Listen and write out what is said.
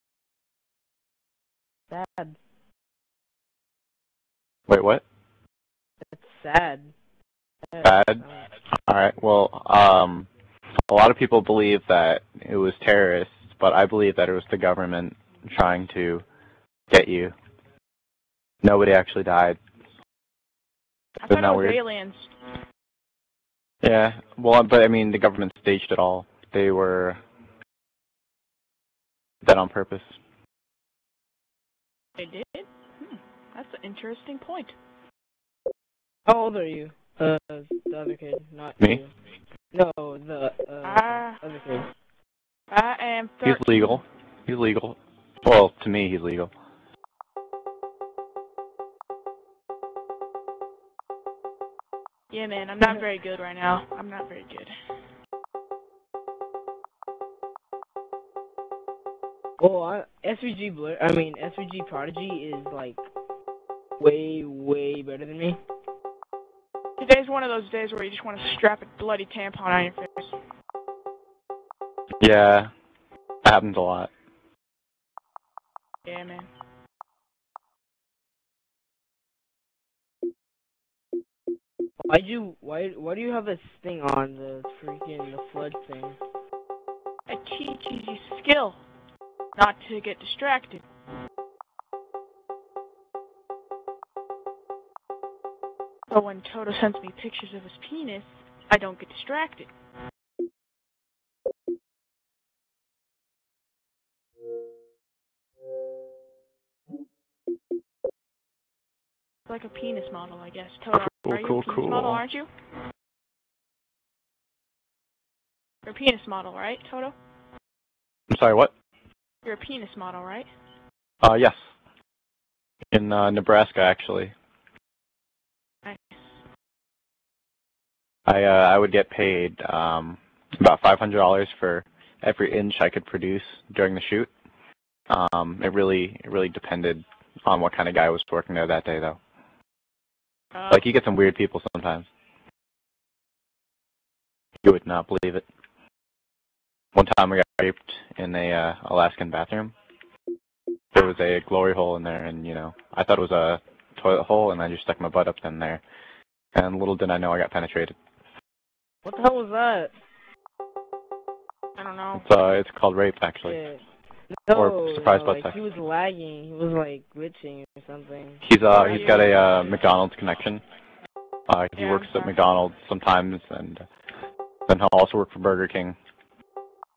Bad. Wait, what? Sad. Bad? Uh, All right. Well, um, a lot of people believe that it was terrorists, but I believe that it was the government trying to get you. Nobody actually died. I Isn't thought it was weird? aliens. Yeah. Well, but I mean, the government staged it all. They were that on purpose. They did. Hmm. That's an interesting point. How old are you? Uh, the other kid, not Me? you. No, the uh, Ah. other kid. I am. He's legal. He's legal. Well, to me, he's legal. Yeah, man. I'm not very good right now. I'm not very good. Well, I, SVG Blur, I mean SVG Prodigy is like way way better than me. Today's one of those days where you just want to strap a bloody tampon on your face. Yeah, that happens a lot. Yeah, man. Why do you why why do you have this thing on the freaking the flood thing? I teach you skill, not to get distracted. So when Toto sends me pictures of his penis, I don't get distracted. Like a penis model, I guess. Toto, Cool, are you cool, a penis cool. model, aren't you? You're a penis model, right, Toto? I'm sorry. What? You're a penis model, right? Uh, yes. In uh, Nebraska, actually. I uh, I would get paid um, about five hundred dollars for every inch I could produce during the shoot. Um, it really it really depended on what kind of guy was working there that day, though. Uh, Like you get some weird people sometimes. You would not believe it. One time I got raped in a uh, Alaskan bathroom. There was a glory hole in there, and you know I thought it was a toilet hole, and I just stuck my butt up in there. And little did I know I got penetrated. What the hell was that? I don't know. It's uh, it's called rape actually. Yeah. No, Or surprised no, by like, text. he was lagging. He was like glitching or something. He's uh he's got a uh, McDonald's connection. Uh, he Yeah, works at. McDonald's sometimes, and then he'll also work for Burger King.